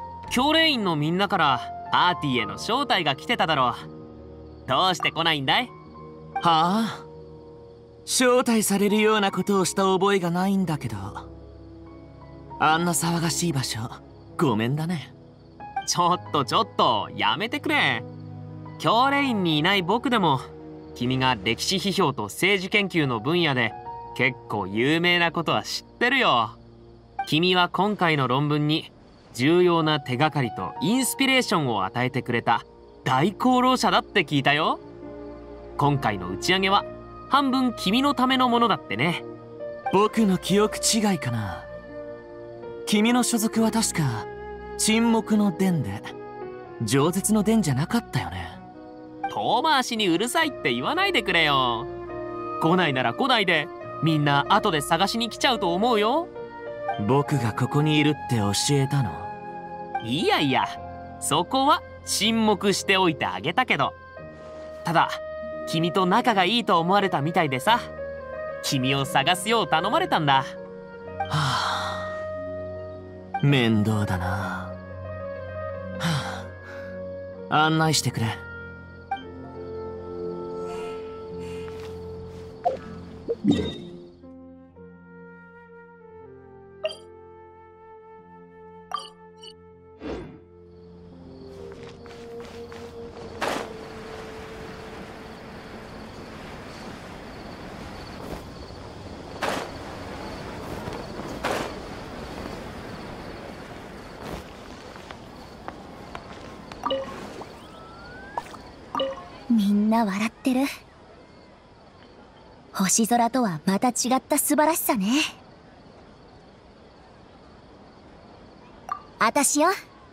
教練員のみんなからパーティーへの招待が来てただろう。どうして来ないんだい？はあ？招待されるようなことをした覚えがないんだけど。あんな騒がしい場所。ごめんだね。ちょっとちょっとやめてくれ。教練員にいない僕でも君が歴史批評と政治研究の分野で結構有名なことは知ってるよ。君は今回の論文に重要な手がかりとインスピレーションを与えてくれた大功労者だって聞いたよ。今回の打ち上げは半分君のためのものだってね。僕の記憶違いかな。君の所属は確か沈黙の伝で饒舌の伝じゃなかったよね。遠回しにうるさいって言わないでくれよ。来ないなら来ないでみんな後で探しに来ちゃうと思うよ。僕がここにいるって教えたの？いやいやそこは沈黙しておいてあげたけど。ただ君と仲がいいと思われたみたいでさ。君を探すよう頼まれたんだ。はあ。面倒だな。はあ。案内してくれ。な笑ってる。星空とはまた違った素晴らしさね。あたしよ。